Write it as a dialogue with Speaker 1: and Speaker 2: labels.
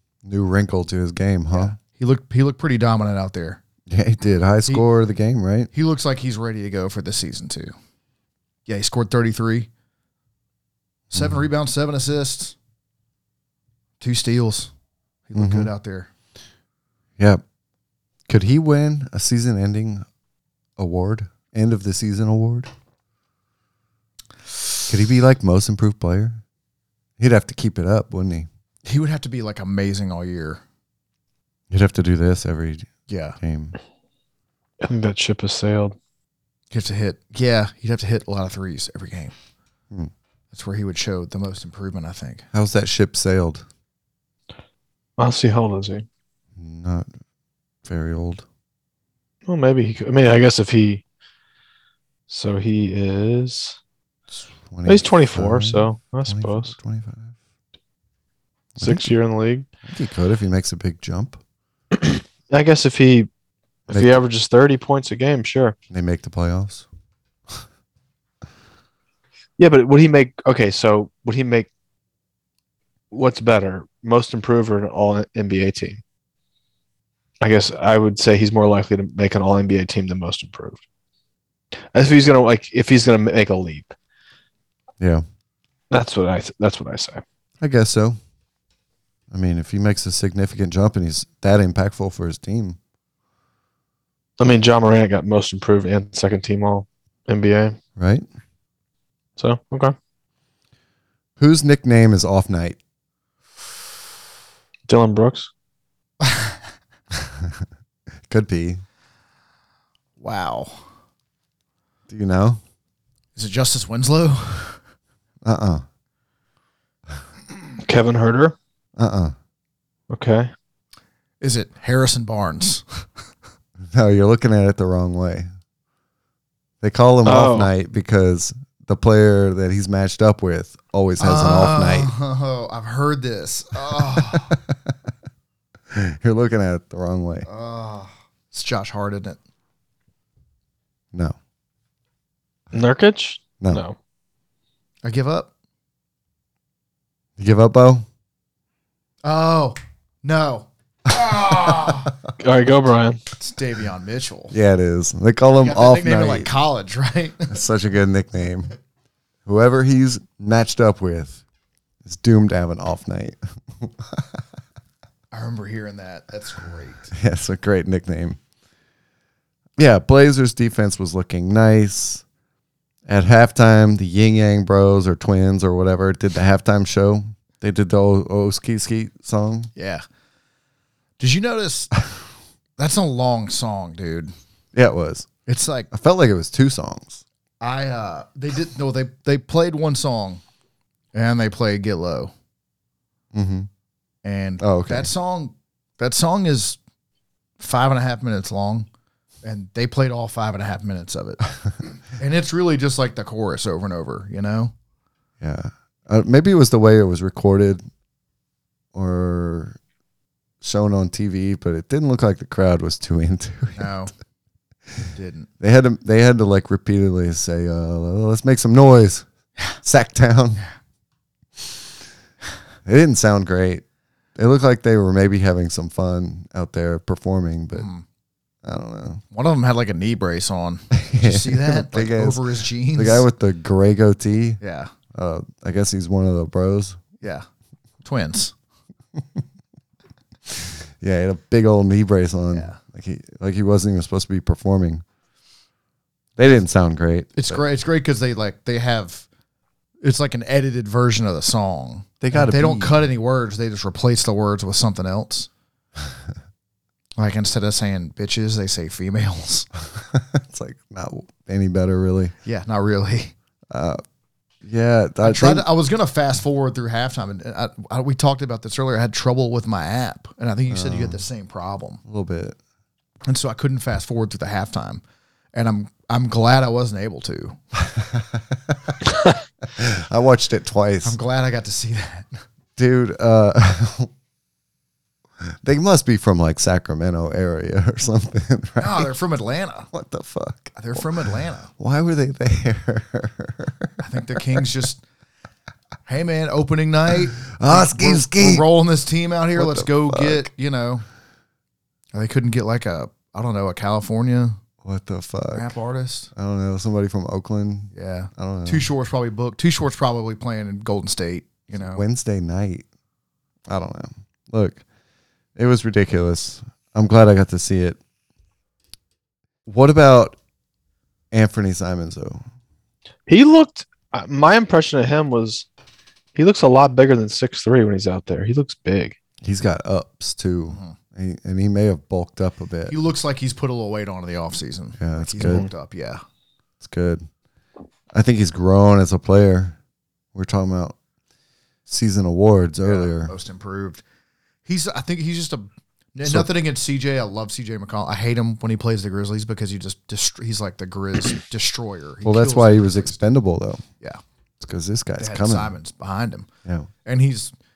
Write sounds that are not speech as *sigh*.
Speaker 1: new wrinkle to his game, huh?
Speaker 2: he looked he looked pretty dominant out there.
Speaker 1: Yeah, he did. High score of the game, right?
Speaker 2: He looks like he's ready to go for the season too. Yeah, he scored 33, 7 rebounds, seven assists, two steals. He looked
Speaker 1: Mhm.
Speaker 2: good out there.
Speaker 1: Yeah. Could he win a season-ending award? End of the season award? Could he be like most improved player? He'd have to keep it up, wouldn't he?
Speaker 2: He would have to be like amazing all year.
Speaker 1: He'd have to do this every
Speaker 2: Yeah,
Speaker 1: game.
Speaker 3: I think that ship has sailed.
Speaker 2: you have to hit. Yeah, you'd have to hit a lot of threes every game.
Speaker 1: Hmm.
Speaker 2: That's where he would show the most improvement, I think.
Speaker 1: How's that ship sailed?
Speaker 3: I'll see how old is he.
Speaker 1: Not very old.
Speaker 3: Well, maybe he could. I mean, I guess if he. So he is. He's 24,
Speaker 1: 25.
Speaker 3: so
Speaker 1: 24,
Speaker 3: I suppose
Speaker 1: 25.
Speaker 3: six year in the league.
Speaker 1: I think he could if he makes a big jump.
Speaker 3: I guess if he if
Speaker 1: Make-
Speaker 3: he averages thirty points a game, sure.
Speaker 1: They make the playoffs.
Speaker 3: Yeah, but would he make okay? So would he make what's better, most improved or an All NBA team? I guess I would say he's more likely to make an All NBA team than most improved. As if he's gonna like, if he's gonna make a leap,
Speaker 1: Yeah,
Speaker 3: that's what I th- that's what I say.
Speaker 1: I guess so. I mean, if he makes a significant jump and he's that impactful for his team,
Speaker 3: I mean, John Morant got most improved and second team All NBA.
Speaker 1: right?
Speaker 3: So okay,
Speaker 1: Whose nickname is Off Night? *laughs*
Speaker 3: Dylan Brooks.
Speaker 1: Could be.
Speaker 2: Wow.
Speaker 1: Do you know?
Speaker 2: Is it Justice Winslow?
Speaker 1: Uh uh-uh.
Speaker 3: Kevin Herter.
Speaker 1: uh. Uh uh.
Speaker 3: Okay.
Speaker 2: Is it Harrison Barnes?
Speaker 1: No, you're looking at it the wrong way. They call him
Speaker 3: Oh.
Speaker 1: Off Night because the player that he's matched up with always has an off night.
Speaker 2: Oh, I've heard this. Oh, *laughs*
Speaker 1: *laughs* You're looking at it the wrong way.
Speaker 2: oh. It's Josh Hart, isn't it?
Speaker 1: No.
Speaker 3: Nurkic?
Speaker 1: No.
Speaker 3: No.
Speaker 2: I give up.
Speaker 1: You give up, Bo?
Speaker 2: Oh no,
Speaker 3: All right, go, Brian.
Speaker 2: *laughs* it's Davion Mitchell.
Speaker 1: Yeah, it is. They call him
Speaker 2: Got that
Speaker 1: off
Speaker 2: nickname
Speaker 1: night.
Speaker 2: in like college, *laughs* right?
Speaker 1: That's *laughs* such a good nickname. Whoever he's matched up with is doomed to have an off night.
Speaker 2: I remember hearing that. That's great.
Speaker 1: *laughs* Yeah, it's a great nickname. Yeah, Blazers defense was looking nice. At halftime, the Yin Yang Bros or Twins or whatever did the halftime show. They did the old Oski Ski song.
Speaker 2: Yeah. Did
Speaker 1: *laughs*
Speaker 2: you notice? That's a long song, dude.
Speaker 1: Yeah, it was.
Speaker 2: It's like
Speaker 1: I felt like it was two songs.
Speaker 2: I uh they did no they they played one song, and they played Get Low,
Speaker 1: Mm-hmm.
Speaker 2: and
Speaker 1: Oh, okay.
Speaker 2: that song that song is five and a half minutes long, and they played all five and a half
Speaker 1: *laughs*
Speaker 2: minutes of it, and it's really just like the chorus over and over, you know.
Speaker 1: *laughs* Yeah. Uh, maybe it was the way it was recorded or shown on TV, but it didn't look like the crowd was too *laughs* into it.
Speaker 2: No, *laughs* it didn't.
Speaker 1: They had to they had to like repeatedly say, uh, "Let's make some noise, Sacktown." It didn't sound great. It looked like they were maybe having some fun out there performing, but
Speaker 2: Mm.
Speaker 1: I don't know.
Speaker 2: One of them had like a knee brace on. Did you
Speaker 1: *laughs*
Speaker 2: see *laughs* that?
Speaker 1: Big
Speaker 2: like
Speaker 1: ass-
Speaker 2: over his jeans.
Speaker 1: The guy with the gray goatee,
Speaker 2: yeah,
Speaker 1: uh, I guess he's one of the bros.
Speaker 2: yeah, twins.
Speaker 1: Yeah, he had a big old knee brace on,
Speaker 2: Yeah.
Speaker 1: like he like he wasn't even supposed to be performing. They didn't sound great. *laughs*
Speaker 2: It's great. It's great because they like they have. It's like an edited version of the song.
Speaker 1: They gotta
Speaker 2: They don't
Speaker 1: be.
Speaker 2: cut any words. They just replace the words with something *laughs* else. like instead of saying bitches, they say *laughs* females.
Speaker 1: it's like not any better, really.
Speaker 2: yeah, not really.
Speaker 1: Yeah, I,
Speaker 2: I tried.
Speaker 1: think-
Speaker 2: To, I was gonna fast forward through halftime, and I, I, we talked about this earlier. I had trouble with my app, and I think you said you had the same problem.
Speaker 1: a little bit.
Speaker 2: and so I couldn't fast forward to the halftime, and I'm I'm glad I wasn't able to.
Speaker 1: I watched it twice.
Speaker 2: I'm glad I got to see that. *laughs*
Speaker 1: dude uh *laughs* they must be from like sacramento area *laughs* or something right?
Speaker 2: No, they're from Atlanta.
Speaker 1: what the fuck
Speaker 2: They're from Atlanta.
Speaker 1: why were they there *laughs*
Speaker 2: I think the Kings just, hey man, opening night.
Speaker 1: Ah, ski,
Speaker 2: we're,
Speaker 1: ski.
Speaker 2: we're rolling this team out here. Let's
Speaker 1: the
Speaker 2: go
Speaker 1: fuck?
Speaker 2: get you know. They couldn't get like a I don't know a California
Speaker 1: what the fuck
Speaker 2: rap artist.
Speaker 1: i don't know somebody from oakland
Speaker 2: Yeah,
Speaker 1: i don't know
Speaker 2: Two Shorts probably booked. Two Shorts probably playing in Golden State. You know,
Speaker 1: wednesday night i don't know look it was ridiculous i'm glad i got to see it what about anthony simons though
Speaker 3: He looked. uh, My impression of him was he looks a lot bigger than six three when he's out there. He looks big.
Speaker 1: he's got ups too
Speaker 2: Mhm.
Speaker 1: He- and he may have bulked up a bit
Speaker 2: he looks like he's put a little weight on in the offseason.
Speaker 1: yeah
Speaker 2: like
Speaker 1: that's
Speaker 2: he's
Speaker 1: good
Speaker 2: bulked up. Yeah,
Speaker 1: It's good. I think he's grown as a player. We are talking about season awards
Speaker 2: Yeah, Oh,
Speaker 1: earlier.
Speaker 2: most improved. He's I think he's just a n-
Speaker 1: So-
Speaker 2: nothing against CJ. I love CJ McCollum. I hate him when he plays the Grizzlies because he just dest- he's like
Speaker 1: *clears throat*
Speaker 2: the Grizz destroyer. He
Speaker 1: well, that's
Speaker 2: kills
Speaker 1: why
Speaker 2: the
Speaker 1: he was
Speaker 2: Grizzlies.
Speaker 1: expendable though.
Speaker 2: Yeah.
Speaker 1: It's because this
Speaker 2: They
Speaker 1: guy's
Speaker 2: had
Speaker 1: coming.
Speaker 2: Simons behind him,
Speaker 1: Yeah.
Speaker 2: and he's